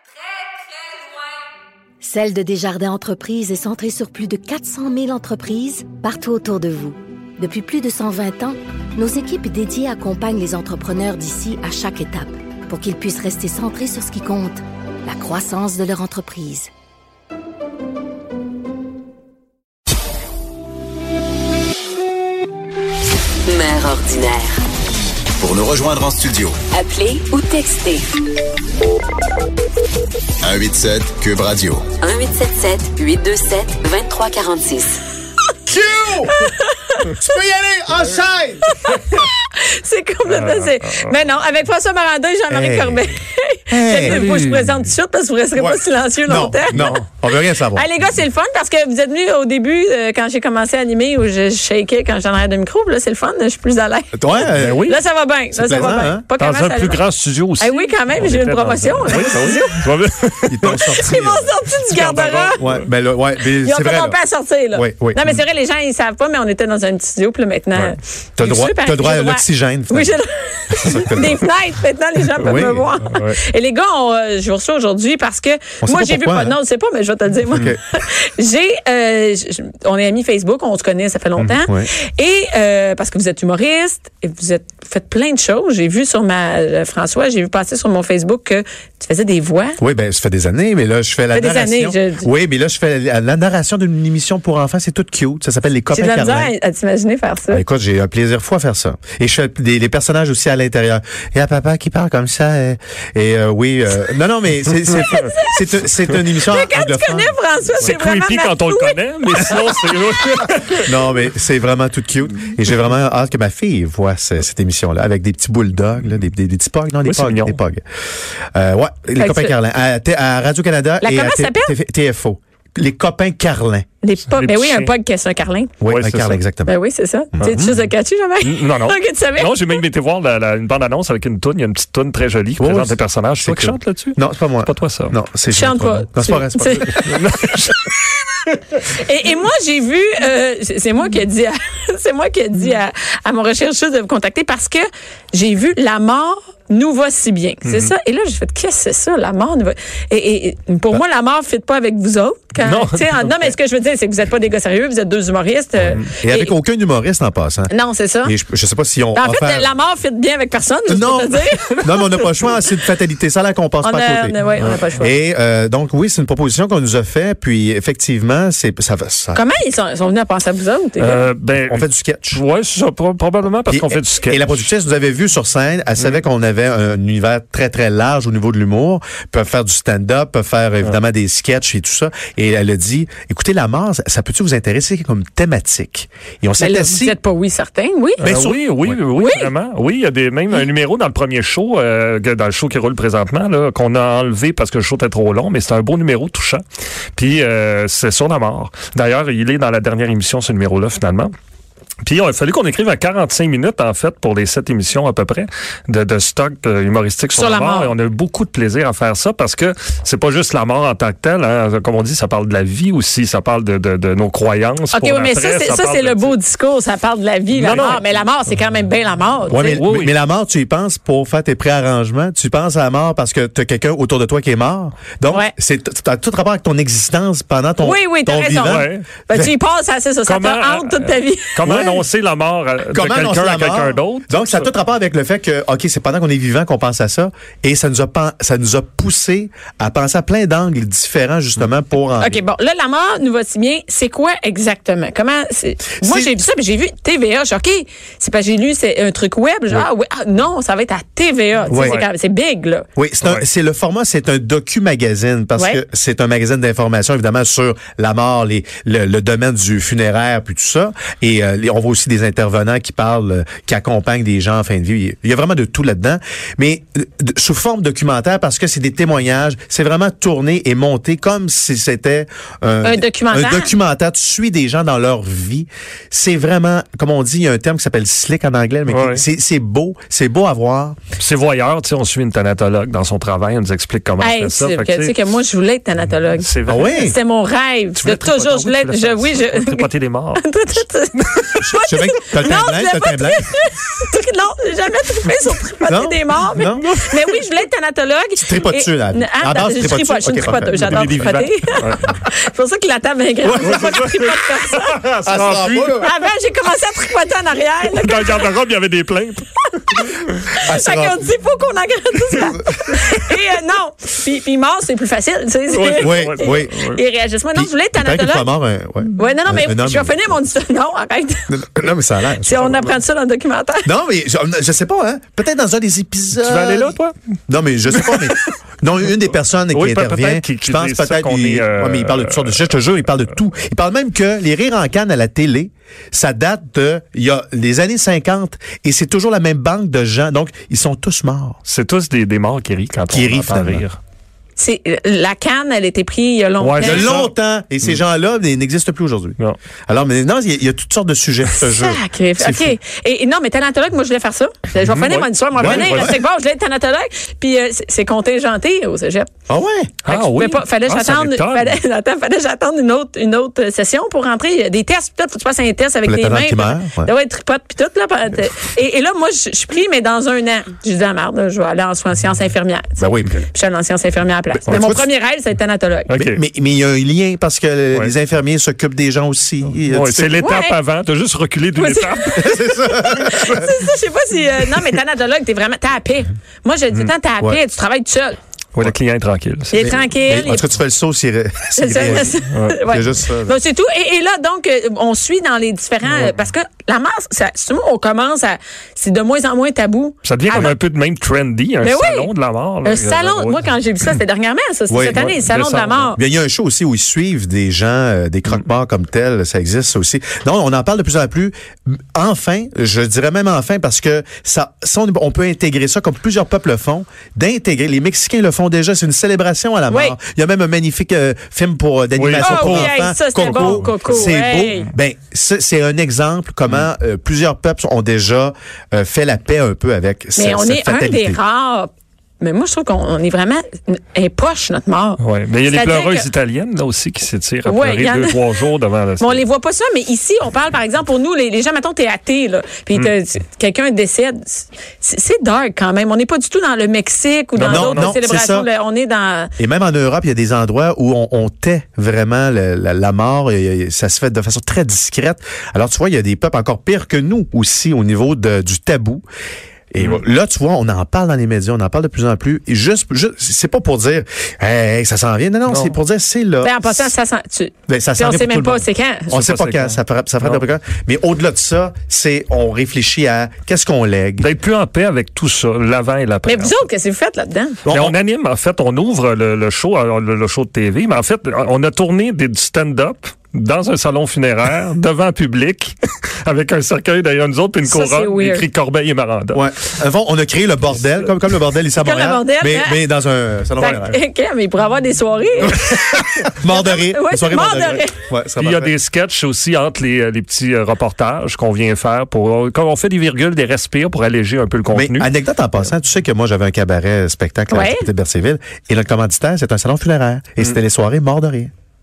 Celle de Desjardins Entreprises est centrée sur plus de 400 000 entreprises partout autour de vous. Depuis plus de 120 ans, nos équipes dédiées accompagnent les entrepreneurs d'ici à chaque étape pour qu'ils puissent rester centrés sur ce qui compte, la croissance de leur entreprise. Mère ordinaire. Pour nous rejoindre en studio, Appelez ou textez. 187 Cube Radio. 1877 827 2346. Q! tu peux y aller, enchaîne! C'est complètement. c'est- Mais non, avec François Maranda et Jean-Marie Hey. Corbeil. Hey. Moi, je présente tout de suite parce que vous ne resterez Ouais. pas silencieux Non, longtemps. non, on veut rien savoir. Ah, les gars, c'est le fun parce que vous êtes venus au début, euh, quand j'ai commencé à animer, où je shakeais quand j'en avais de micro. Là, c'est le fun, je suis plus à l'aise. Toi, euh, oui. Là, ça va bien. Là, ça plaisant, va bien. hein? Pas Dans comment un ça plus va. grand studio aussi. Eh oui, quand même, On j'ai était une dans un- promotion. hein? ben Oui, bah oui. Tu vas bien? Ils t'ont sorti. Ils m'ont euh, sorti du garde-robe. Ouais, ben là, ouais, mais Ils ont c'est vrai. là. commencé à sortir, là. Oui, oui. Non, mais c'est vrai, les gens, ils savent pas, mais on était dans un petit studio, puis là, maintenant. Ouais. T'as c'est droit- super, t'as droit à j'ai l'oxygène, Oui, j'ai finalement. ça que t'as Des fenêtres, maintenant, les gens peuvent Oui, Ah, me voir. ouais. Et les gars, on, euh, je vous reçois aujourd'hui parce que On sait moi, pas j'ai vu pourquoi, pas. hein. Non, je sais pas, mais je vais te le dire, moi. OK. j'ai. euh, j- j- on est amis Facebook, on se connaît, ça fait longtemps. Mhm, ouais. Et euh, parce que vous êtes humoriste, et vous êtes vous faites plein de choses. J'ai vu sur ma. euh, François, j'ai vu passer sur mon Facebook que tu faisais des voix. Oui, ben ça fait des années, mais là je fais la Ça fait des narration. années, je- Oui, mais là je fais la, la narration d'une émission pour enfants, c'est toute cute. Ça s'appelle Les J'ai copains de la misère Carlin. à- à t'imaginer faire ça. Ah, écoute, j'ai un plaisir fou à faire ça. Et je fais des, les personnages aussi à l'intérieur. Il y a papa qui parle comme ça. euh, Et, euh, oui, euh, non, non, mais c'est c'est c'est- c'est une émission Mais quand tu anglophone. connais François, C'est c'est vraiment creepy ma- quand on le Oui. connaît, mais sinon, c'est. Non, mais c'est vraiment tout cute. Et j'ai vraiment hâte que ma fille voit ce- cette émission-là, avec des petits bulldogs, là, des, des, des petits pogs. Non, des Oui, c'est pogs. mignon. Des pogs. Euh, ouais, les que copains tu- Carlin. À, T- à Radio-Canada La et à comment T- ça s'appelle? T- TFO. Les copains Carlin. Les pop- Les ben petits oui, un chiens. pog qui est un carlin. Oui, Ouais, un c'est Carlin, ça. exactement. Ben oui, c'est ça. Tu sais, tu choses de catchy, jamais? Non, non. Ok, tu savais? Non, j'ai même été voir la- la- une bande-annonce avec une toune. Il y a une petite toune très jolie qui Oh, présente c'est- des personnages. C'est toi qui cool. chantes là-dessus? Non, c'est pas moi. C'est pas toi, ça. Non, c'est Je chante pas. Non, c'est pas vrai, c'est pas vrai. et, et moi, j'ai vu, euh, c'est c'est moi qui ai dit, à, c'est moi qui ai dit à, à mon rechercheur de me contacter parce que j'ai vu la mort nous va si bien. C'est Mhm. ça. Et là, j'ai fait, qu'est-ce que c'est ça, la mort nous va. Et, et- et pour moi, la mort ne fit pas avec vous autres. Quand, Ben Non. tu sais, en- non, mais ce que je veux dire, c'est que vous n'êtes pas des gars sérieux, vous êtes deux humoristes. euh, Et avec aucun humoriste en passant. Non, c'est ça. Et je, je sais pas si on. Ben, en fait, enfin- la mort fit bien avec personne, je non. peux te dire. non, mais on n'a pas le choix, c'est une fatalité. Ça, là, qu'on passe On pas a- à côté. on a- ouais, on n'a pas le choix. Et euh, donc, oui, c'est une proposition qu'on nous a fait, puis effectivement, c'est ça, va- ça Comment ils sont, ils sont venus à penser à vous autres? les gars? Euh, ben, on fait du sketch. Ouais, c'est ça, pro- probablement parce Puis, qu'on fait du sketch. Mm. Et la productrice nous avait vu sur scène. Elle savait qu'on avait un univers très, très large au niveau de l'humour. Peuvent faire du stand-up, peuvent faire évidemment des sketchs et tout ça. Et elle a dit, écoutez, la mort, ça, ça peut-tu vous intéresser comme thématique? Et on Ben s'est là, vous assis. n'êtes pas oui, certain, oui. Ben, sur- oui, oui, oui, vraiment. Oui, il y a des, même un numéro dans le premier show, euh, que- dans le show qui roule présentement, là, qu'on a enlevé parce que le show était trop long, mais c'est un beau numéro touchant. Puis euh, c'est sur la mort. D'ailleurs, il est dans la dernière émission, ce numéro-là, finalement. Puis il a fallu qu'on écrive à 45 minutes, en fait, pour les sept émissions à peu près, de, de stock euh, humoristique sur, Sur la la mort. mort. Et on a eu beaucoup de plaisir à faire ça parce que c'est pas juste la mort en tant que telle. hein. Comme on dit, ça parle de la vie aussi, ça parle de, de- de nos croyances. OK, pour oui, mais l'après, ça, c'est, ça, parle c'est de- le beau discours. Ça parle de la vie, la Non, non. mort. Mais la mort, c'est quand même bien la mort. Ouais, tu mais, sais. oui, mais- oui. mais la mort, tu y penses pour faire tes préarrangements. Tu penses à la mort parce que tu as quelqu'un autour de toi qui est mort. Donc, Ouais. c'est t'as tout rapport avec ton existence pendant ton, oui, oui, t'as ton raison. vivant. Ouais. euh, Ben, tu y passes assez, ça. Ça te hante toute ta vie. Comment Ouais. annoncer la mort à- de Comment annoncer quelqu'un la à quelqu'un mort? d'autre? Donc, ça a tout rapport avec le fait que, OK, c'est pendant qu'on est vivant qu'on pense à ça. Et ça nous a, pen- ça nous a poussé à penser à plein d'angles différents, justement, pour en. OK, bon, là, la mort nous va si bien. C'est quoi exactement? Comment. c'est- Moi, C'est- j'ai vu ça, puis j'ai vu TVA. Je suis OK. C'est parce que j'ai lu c'est un truc web. Genre, ah, oui, ah, non, ça va être à TVA. Tu sais, Ouais. C'est, quand- c'est big, là. Oui, c'est un- c'est le format, c'est un docu-magazine parce Ouais. que c'est un magazine d'information évidemment sur la mort, les, le, le domaine du funéraire puis tout ça. Et euh, les- on, on voit aussi des intervenants qui parlent, euh, qui accompagnent des gens en fin de vie. Il y a vraiment de tout là-dedans, mais euh, de- sous forme documentaire parce que c'est des témoignages. C'est vraiment tourné et monté comme si c'était Un documentaire. un documentaire. Tu suis des gens dans leur vie. C'est vraiment, comme on dit, il y a un terme qui s'appelle slick en anglais, mais qui- Ouais. c'est c'est beau, c'est beau à voir. C'est voyeur, tu sais, on suit une thanatologue dans son travail, elle nous explique comment elle Hey, fait tu ça. sais Fait que, tu sais que moi, je voulais être thanatologue. c'est Ah vrai. oui? C'était mon rêve. Tu de voulais tripoter- toujours, je voulais être, tu je, oui, faire ça, je, tripoter des morts. Je sais bien que t'as le Non, teint je blanc, voulais t'as le pas teint blanc. Tri- Non, j'ai jamais trippé sur Non? tripoter des morts. Mais, Non? mais oui, je voulais être thanatologue. Tu tripotes dessus, là. À base, je tu tripotes tripote, je suis une dessus. Ok, parfait. tripoteuse. J'adore Des tripoter. C'est pour ça que la table est grande. Je pas que je tripote personne. Ah, ça Ah, en ça fuit. va, là. Avant, j'ai commencé à tripoter en arrière. là, Dans le garde-robe, il y avait des plaintes. Ah, ça Fait va. qu'on dit, faut qu'on agrandisse la... Et euh, non. Puis, puis mort, c'est plus facile. tu sais. Ouais, Oui, Ouais. oui. Ils réagissent. Moi, non, je voulais être Il paraît que le thanatologue. mort, un- ouais. Oui, non, non, mais Un- un homme. je vais finir mon histoire. Non, arrête. Non, mais ça a l'air. Si on apprend ça dans le documentaire. Non, mais je, je sais pas, hein. Peut-être dans un des épisodes. Tu vas aller là, toi? Non, mais je sais pas, mais. Non, une des personnes Oui, qui peut- intervient, peut-être qu'il- je qu'il pense dise ça peut-être. qu'on il- est, euh, ouais, mais il parle de toutes sortes de choses. Je te jure, il parle de tout. Il parle même que les rires en canne à la télé, ça date de, il y a les années 50, et c'est toujours la même banque de gens. Donc, ils sont tous morts. C'est tous des, des morts qui rient quand Qui on rient, entend finalement. rire. C'est, euh, la canne, elle a été prise il y a longtemps. Ouais, Il y a Ben, longtemps, et ces gens-là ils n'existent plus aujourd'hui. Non. Alors, mais non, il y a- il y, a toutes sortes de sujets, ce jeu. Sacré. C'est fou. OK. Et, et non, mais thanatologue, moi, je voulais faire ça. Je vais finir ouais. mon histoire. Moi, je Ouais, venais, ouais. je sais que bon, je voulais être thanatologue. Puis euh, c'est- c'est contingenté au cégep. Ah ouais? Fait que je pouvais pas- fallait que Ah, ça j'attende, m'étonne. fallait, attends, fallait que j'attende une autre, une autre session pour rentrer. Il y a des tests, peut-être, faut que tu passes un test avec Le tes talent mains. qui meurt, puis- ouais. ouais, tripote, puis tout, là. puis- Et, et là, moi, je je suis pris, mais dans un an. J'ai dit, ah, merde, je vais aller en soins- sciences infirmières. tu sais. Ben oui, mais- Puis je suis allée en sciences infirmières à place. Ben, mais tu mon vois, tu- premier rêve, c'est thanatologue. OK. Mais- Mais mais il y a un lien parce que Ouais. les infirmiers s'occupent des gens aussi. Ouais, Tu sais, c'est l'étape Ouais. avant. T'as juste reculé d'une Ouais, c'est- étape. C'est ça, je sais pas si. euh, non, mais thanatologue, t'es vraiment. T'es à paix. Moi, je dis, tant t'es à Mm-hmm. Ouais. paix, tu travailles tout seul. Oui, le client est tranquille. Il est Mais- tranquille. mais en tout cas, tu fais le saut, c'est. C'est ça, c'est ça. Ouais. C'est juste ça, là. Donc, c'est tout. Et, et là, donc, euh, on suit dans les différents. euh, Parce que la masse, ça, souvent, on commence à. C'est de moins en moins tabou. Ça devient comme Avant- un peu de même trendy, un Ah, Mais oui. salon de la mort. là. Un salon. Ouais. Moi, quand j'ai vu ça, c'était dernièrement, ça. C'est Oui, cette année, oui, le salon de la décembre, mort. Bien, il y a un show aussi où ils suivent des gens, euh, des croque-morts comme tels, ça existe ça aussi. Non, on en parle de plus en plus. Enfin, je dirais même enfin parce que ça, ça, on, on peut intégrer ça comme plusieurs peuples le font, d'intégrer. Les Mexicains le font déjà, c'est une célébration à la mort. Oui. Il y a même un magnifique euh, film pour euh, d'animation Ah pour oui, hey, enfants, ça, c'était bon, Coco, C'est hey. Mm. beau. Ben, c'est c'est un exemple comment euh, plusieurs peuples ont déjà euh, fait la paix un peu avec Mais cette, on cette est fatalité. un des rares. Mais moi, je trouve qu'on on est vraiment. Elle poche, notre mort. Ouais. Mais il y a les C'est-à-dire pleureuses que- italiennes là aussi qui s'étirent à Ouais, il y en pleurer deux, a- trois jours devant la Mais on les voit pas ça, mais ici, on parle, par exemple, pour nous, les, les gens, mettons, t'es athée, là, puis Hmm. t'as- tu- quelqu'un décède. C'est c'est dark quand même. On n'est pas du tout dans le Mexique ou dans Non, non, d'autres non, c'est ça. Ah. célébrations. là. on est dans. Et même en Europe, il y a des endroits où on, on tait vraiment le- la, la mort. et, et ça se fait de façon très discrète. Alors, tu vois, il y a des peuples encore pires que nous aussi au niveau de- du tabou. Et là, tu vois, on en parle dans les médias, on en parle de plus en plus. Et juste, juste- c'est pas pour dire, hey, hey, ça s'en vient. Non, non, Non. c'est pour dire, c'est là. Ben, en passant, ça sent. Tu, Ben, ça puis s'en on vient sait pour même tout le pas monde. c'est quand. on c'est sait pas pas c'est quand, quand. ça fera, ça fera Non. pas quand. Mais au-delà de ça, c'est, on réfléchit à qu'est-ce qu'on lègue. D'être plus en paix avec tout ça, l'avant et l'après. Mais vous autres, qu'est-ce que vous faites là-dedans? Mais on, anime, en fait, on ouvre le, le show, euh, le, le show de TV, mais en fait, on a tourné des, du stand-up dans un salon funéraire, devant public, avec un cercueil derrière nous autres, puis une Ça, c'est couronne, weird. écrit Corbeil et Maranda. Ouais. Avant, on a créé le bordel, comme, comme le bordel ici à Comme le Montréal. bordel, mais, hein. mais dans un salon Fait funéraire. que- OK, mais il pourrait avoir des soirées. Mort de rire. Ouais, Une c'est soirée mort de rire. Ouais, ça Puis il y a parfait. des sketchs aussi entre les, euh, les petits euh, reportages qu'on vient faire pour euh, quand on fait des virgules, des respires pour alléger un peu le Mais contenu. anecdote en passant, tu sais que moi j'avais un cabaret euh, spectacle à la Ouais. Cité de Bercéville et le commanditaire c'est un salon funéraire Mm. et c'était les soirées morts de rire.